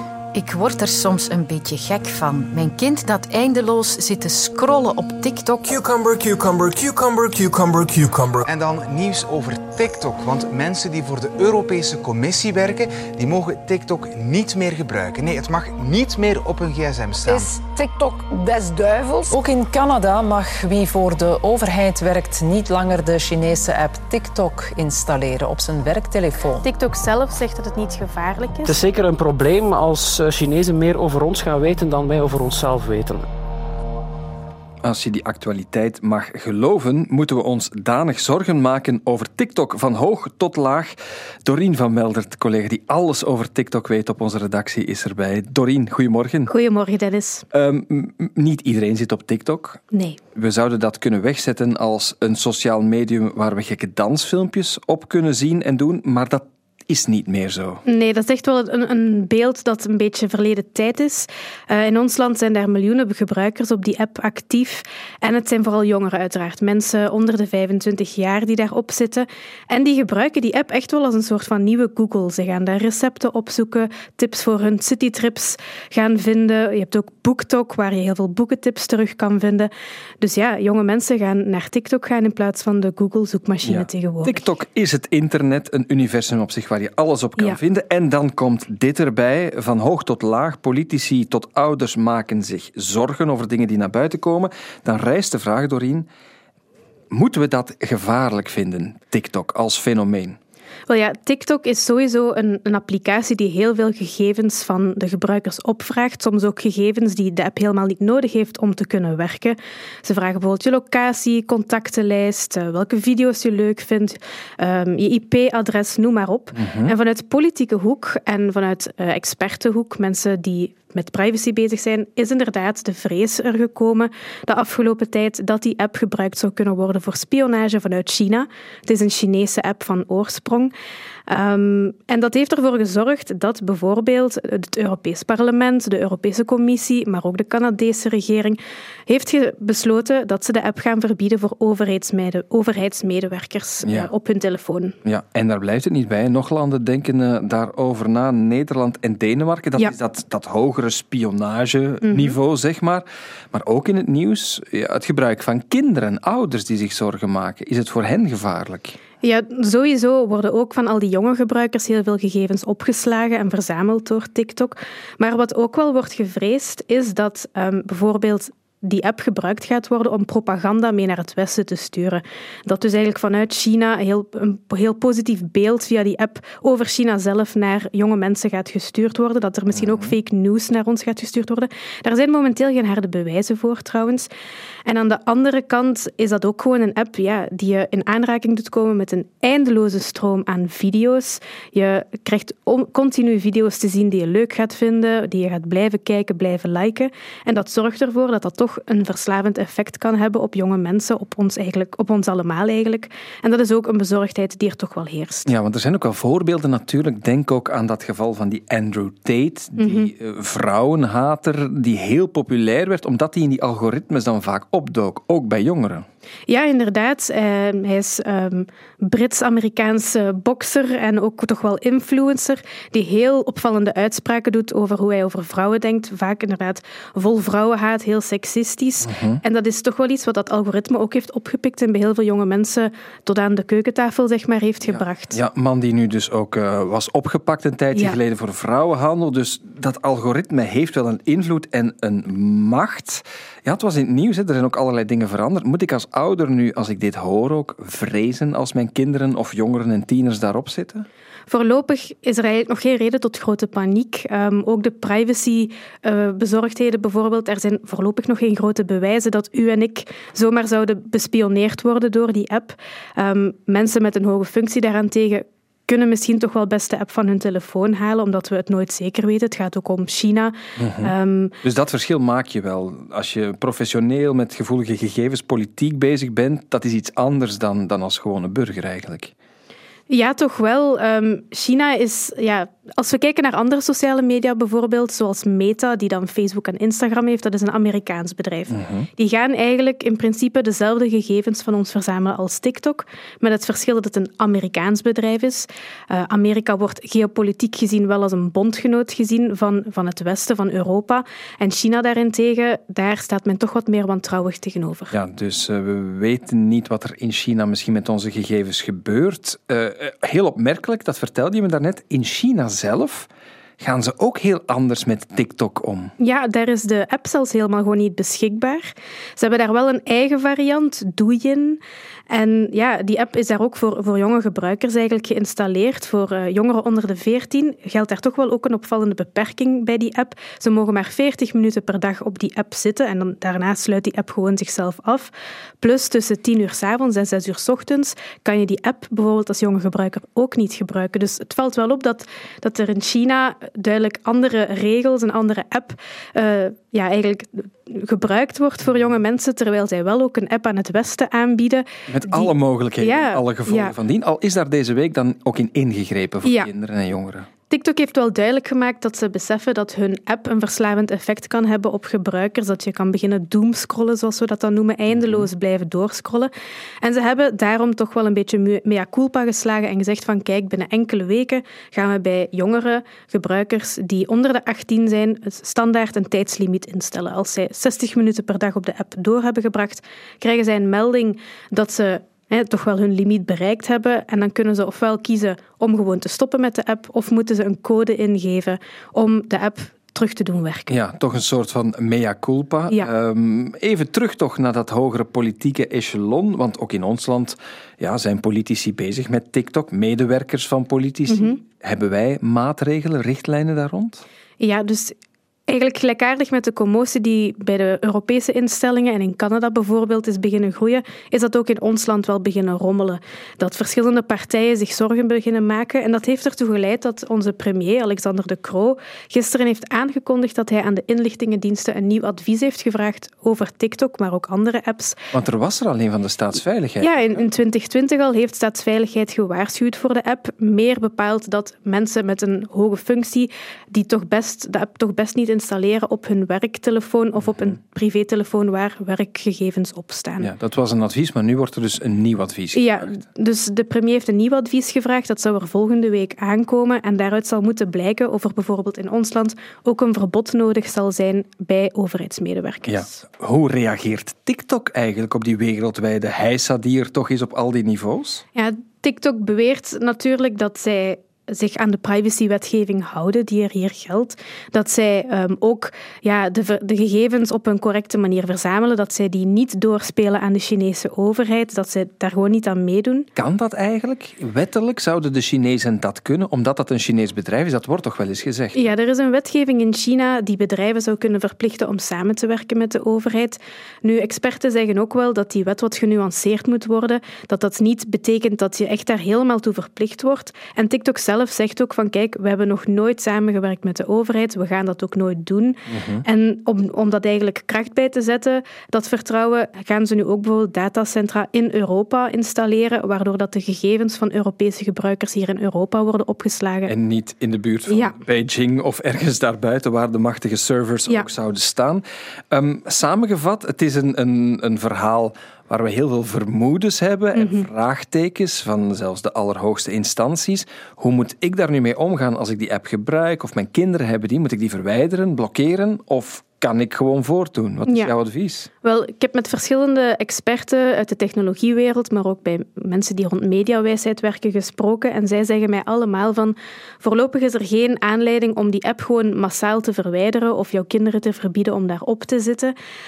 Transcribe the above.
Ik word er soms een beetje gek van. Mijn kind dat eindeloos zit te scrollen op TikTok. Cucumber, cucumber, cucumber, cucumber, cucumber. En dan nieuws over TikTok. Want mensen die voor de Europese Commissie werken, die mogen TikTok niet meer gebruiken. Nee, het mag niet meer op hun gsm staan. Is TikTok des duivels? Ook in Canada mag wie voor de overheid werkt niet langer de Chinese app TikTok installeren op zijn werktelefoon. TikTok zelf zegt dat het niet gevaarlijk is. Het is zeker een probleem als Chinezen meer over ons gaan weten dan wij over onszelf weten. Als je die actualiteit mag geloven, moeten we ons danig zorgen maken over TikTok van hoog tot laag. Dorien van Meldert, collega die alles over TikTok weet op onze redactie, is erbij. Dorien, goedemorgen. Goedemorgen, Dennis. Um, niet iedereen zit op TikTok. Nee. We zouden dat kunnen wegzetten als een sociaal medium waar we gekke dansfilmpjes op kunnen zien en doen, maar dat is niet meer zo. Nee, dat is echt wel een, een beeld dat een beetje verleden tijd is. Uh, in ons land zijn er miljoenen gebruikers op die app actief. En het zijn vooral jongeren uiteraard. Mensen onder de 25 jaar die daarop zitten. En die gebruiken die app echt wel als een soort van nieuwe Google. Ze gaan daar recepten opzoeken, tips voor hun citytrips gaan vinden. Je hebt ook BookTok, waar je heel veel boekentips terug kan vinden. Dus ja, jonge mensen gaan naar TikTok gaan in plaats van de Google-zoekmachine ja. tegenwoordig. TikTok is het internet, een universum op zich waar je alles op kan Ja. vinden. En dan komt dit erbij, van hoog tot laag. Politici tot ouders maken zich zorgen over dingen die naar buiten komen. Dan rijst de vraag, Doreen, moeten we dat gevaarlijk vinden, TikTok, als fenomeen? Wel ja, TikTok is sowieso een, een applicatie die heel veel gegevens van de gebruikers opvraagt. Soms ook gegevens die de app helemaal niet nodig heeft om te kunnen werken. Ze vragen bijvoorbeeld je locatie, contactenlijst, eh, welke video's je leuk vindt, ehm, je IP-adres, noem maar op. Mhm. En vanuit politieke hoek en vanuit eh, expertenhoek, mensen die met privacy bezig zijn, is inderdaad de vrees er gekomen de afgelopen tijd dat die app gebruikt zou kunnen worden voor spionage vanuit China. Het is een Chinese app van oorsprong. Um, en dat heeft ervoor gezorgd dat bijvoorbeeld het Europees Parlement, de Europese Commissie, maar ook de Canadese regering, heeft besloten dat ze de app gaan verbieden voor overheidsmede overheidsmedewerkers Ja. uh, op hun telefoon. Ja, en daar blijft het niet bij. Nog landen denken eh, daarover na. Nederland en Denemarken, dat Ja. is dat, dat hogere spionageniveau, zeg maar. Maar ook in het nieuws ja, het gebruik van kinderen, ouders die zich zorgen maken. Is het voor hen gevaarlijk? Ja, sowieso worden ook van al die jonge gebruikers heel veel gegevens opgeslagen en verzameld door TikTok. Maar wat ook wel wordt gevreesd, is dat um, bijvoorbeeld die app gebruikt gaat worden om propaganda mee naar het Westen te sturen. Dat dus eigenlijk vanuit China heel, een heel positief beeld via die app over China zelf naar jonge mensen gaat gestuurd worden. Dat er misschien ook fake news naar ons gaat gestuurd worden. Daar zijn momenteel geen harde bewijzen voor trouwens. En aan de andere kant is dat ook gewoon een app ja, die je in aanraking doet komen met een eindeloze stroom aan video's. Je krijgt continu video's te zien die je leuk gaat vinden, die je gaat blijven kijken, blijven liken. En dat zorgt ervoor dat dat toch een verslavend effect kan hebben op jonge mensen, op ons, eigenlijk, op ons allemaal eigenlijk. En dat is ook een bezorgdheid die er toch wel heerst. Ja, want er zijn ook wel voorbeelden natuurlijk. Denk ook aan dat geval van die Andrew Tate, die Mhm. uh, vrouwenhater, die heel populair werd, omdat hij in die algoritmes dan vaak opdook, ook bij jongeren. Ja, inderdaad. Uh, hij is um, Brits-Amerikaanse bokser en ook toch wel influencer, die heel opvallende uitspraken doet over hoe hij over vrouwen denkt. Vaak inderdaad vol vrouwenhaat, heel seksistisch. Mhm. Uh -huh. En dat is toch wel iets wat dat algoritme ook heeft opgepikt en bij heel veel jonge mensen tot aan de keukentafel zeg maar, heeft gebracht. Ja, man die nu dus ook uh, was opgepakt een tijdje Ja. geleden voor vrouwenhandel. Dus dat algoritme heeft wel een invloed en een macht. Ja, het was in het nieuws, hè. er zijn ook allerlei dingen veranderd. Moet ik als ouder nu, als ik dit hoor ook, vrezen als mijn kinderen of jongeren en tieners daarop zitten? Voorlopig is er eigenlijk nog geen reden tot grote paniek. Um, ook de privacybezorgdheden uh, bijvoorbeeld. Er zijn voorlopig nog geen grote bewijzen dat u en ik zomaar zouden bespioneerd worden door die app. Um, mensen met een hoge functie daarentegen kunnen misschien toch wel best de app van hun telefoon halen, omdat we het nooit zeker weten. Het gaat ook om China. Mm um, dus dat verschil maak je wel. Als je professioneel met gevoelige gegevens politiek bezig bent, dat is iets anders dan, dan als gewone burger eigenlijk. Ja, toch wel. Um, China is, ja, als we kijken naar andere sociale media bijvoorbeeld, zoals Meta, die dan Facebook en Instagram heeft, dat is een Amerikaans bedrijf. -hmm. Die gaan eigenlijk in principe dezelfde gegevens van ons verzamelen als TikTok, met het verschil dat het een Amerikaans bedrijf is. Uh, Amerika wordt geopolitiek gezien wel als een bondgenoot gezien van, van het Westen, van Europa. En China daarentegen, daar staat men toch wat meer wantrouwig tegenover. Ja, dus uh, we weten niet wat er in China misschien met onze gegevens gebeurt. Uh, heel opmerkelijk, dat vertelde je me daarnet, in China zelf gaan ze ook heel anders met TikTok om. Ja, daar is de app zelfs helemaal gewoon niet beschikbaar. Ze hebben daar wel een eigen variant, Douyin. En ja, die app is daar ook voor, voor jonge gebruikers eigenlijk geïnstalleerd. Voor uh, jongeren onder de 14 geldt daar toch wel ook een opvallende beperking bij die app. Ze mogen maar 40 minuten per dag op die app zitten en dan, daarna sluit die app gewoon zichzelf af. Plus tussen 10 uur s avonds en 6 uur s ochtends kan je die app bijvoorbeeld als jonge gebruiker ook niet gebruiken. Dus het valt wel op dat, dat er in China duidelijk andere regels, een andere app, uh, ja, eigenlijk gebruikt wordt voor jonge mensen, terwijl zij wel ook een app aan het Westen aanbieden. Met die, alle mogelijkheden, ja, alle gevolgen ja. van dien. Al is daar deze week dan ook in ingegrepen voor kinderen en jongeren. TikTok heeft wel duidelijk gemaakt dat ze beseffen dat hun app een verslavend effect kan hebben op gebruikers. Dat je kan beginnen doomscrollen, zoals we dat dan noemen, eindeloos blijven doorscrollen. En ze hebben daarom toch wel een beetje mea culpa geslagen en gezegd van kijk, binnen enkele weken gaan we bij jongere gebruikers die onder de 18 zijn standaard een tijdslimiet instellen. Als zij 60 minuten per dag op de app door hebben gebracht, krijgen zij een melding dat ze Toch wel hun limiet bereikt hebben. En dan kunnen ze ofwel kiezen om gewoon te stoppen met de app, of moeten ze een code ingeven om de app terug te doen werken. Ja, toch een soort van mea culpa. Ja. Um, even terug toch naar dat hogere politieke echelon, want ook in ons land ja, zijn politici bezig met TikTok, medewerkers van politici. Mm -hmm. Hebben wij maatregelen, richtlijnen daar rond? Ja, dus Eigenlijk gelijkaardig met de commotie die bij de Europese instellingen en in Canada bijvoorbeeld is beginnen groeien, is dat ook in ons land wel beginnen rommelen. Dat verschillende partijen zich zorgen beginnen maken. En dat heeft ertoe geleid dat onze premier, Alexander De Croo, gisteren heeft aangekondigd dat hij aan de inlichtingendiensten een nieuw advies heeft gevraagd over TikTok, maar ook andere apps. Want er was er alleen van de staatsveiligheid. Ja, in, in 2020 al heeft staatsveiligheid gewaarschuwd voor de app. Meer bepaald dat mensen met een hoge functie, die toch best, de app toch best niet installeren op hun werktelefoon of op een privételefoon waar werkgegevens op staan. Ja, dat was een advies, maar nu wordt er dus een nieuw advies gevraagd. Ja, dus de premier heeft een nieuw advies gevraagd. Dat zou er volgende week aankomen. En daaruit zal moeten blijken of er bijvoorbeeld in ons land ook een verbod nodig zal zijn bij overheidsmedewerkers. Ja. Hoe reageert TikTok eigenlijk op die wereldwijde heisa die er toch is op al die niveaus? Ja, TikTok beweert natuurlijk dat zij zich aan de privacywetgeving houden die er hier geldt. Dat zij um, ook ja, de, de, gegevens op een correcte manier verzamelen. Dat zij die niet doorspelen aan de Chinese overheid. Dat zij daar gewoon niet aan meedoen. Kan dat eigenlijk? Wettelijk zouden de Chinezen dat kunnen, omdat dat een Chinees bedrijf is. Dat wordt toch wel eens gezegd? Ja, er is een wetgeving in China die bedrijven zou kunnen verplichten om samen te werken met de overheid. Nu, experten zeggen ook wel dat die wet wat genuanceerd moet worden. Dat dat niet betekent dat je echt daar helemaal toe verplicht wordt. En TikTok zelf zegt ook van kijk, we hebben nog nooit samengewerkt met de overheid, we gaan dat ook nooit doen. Mhm. En om, om dat eigenlijk kracht bij te zetten, dat vertrouwen, gaan ze nu ook bijvoorbeeld datacentra in Europa installeren, waardoor dat de gegevens van Europese gebruikers hier in Europa worden opgeslagen. En niet in de buurt van ja. Beijing of ergens daarbuiten waar de machtige servers ja. ook zouden staan. Um, samengevat, het is een, een, een verhaal waar we heel veel vermoedens hebben en Mhm. vraagtekens van zelfs de allerhoogste instanties. Hoe moet ik daar nu mee omgaan als ik die app gebruik of mijn kinderen hebben die? Moet ik die verwijderen, blokkeren of kan ik gewoon voortdoen. Wat is Ja. jouw advies? Wel, ik heb met verschillende experten uit de technologiewereld, maar ook bij mensen die rond mediawijsheid werken, gesproken. En zij zeggen mij allemaal van, voorlopig is er geen aanleiding om die app gewoon massaal te verwijderen of jouw kinderen te verbieden om daarop te zitten.